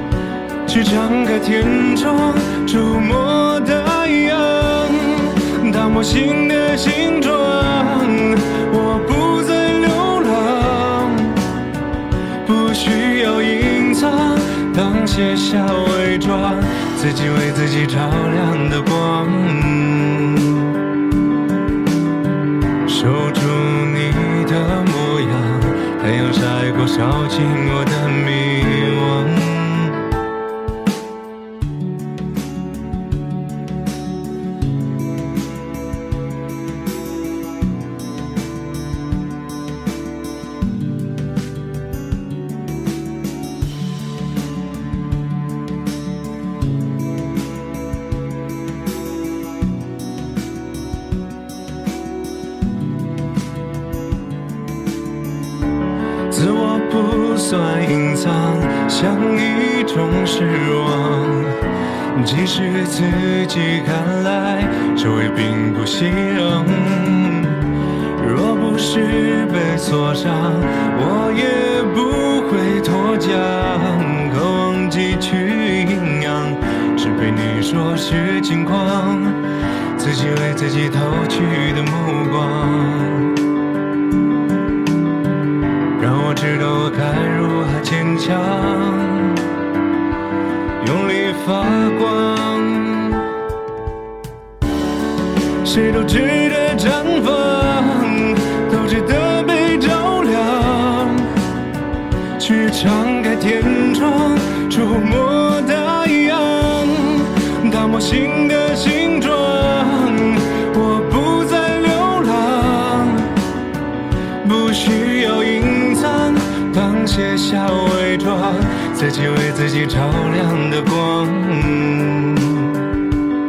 去敞开天窗，触摸太阳，打磨新的形状。我不再流浪。不需要隐藏，当卸下伪装，自己为自己照亮的光。嗯守住你的模样，太阳晒过，烧尽我的迷惘。自我不算隐藏，像一种失望。即使自己看来周围并不熙攘，若不是被锁上，我也不会脱缰。渴望汲取营养，只被你说是轻狂，自己为自己投去的目光。让我知道我该如何坚强，用力发光。谁都值得绽放，都值得被照亮。去敞开天窗，模大洋，打磨新的形状。我不再流浪，不需要隐藏，当卸下伪装，自己为自己照亮的光。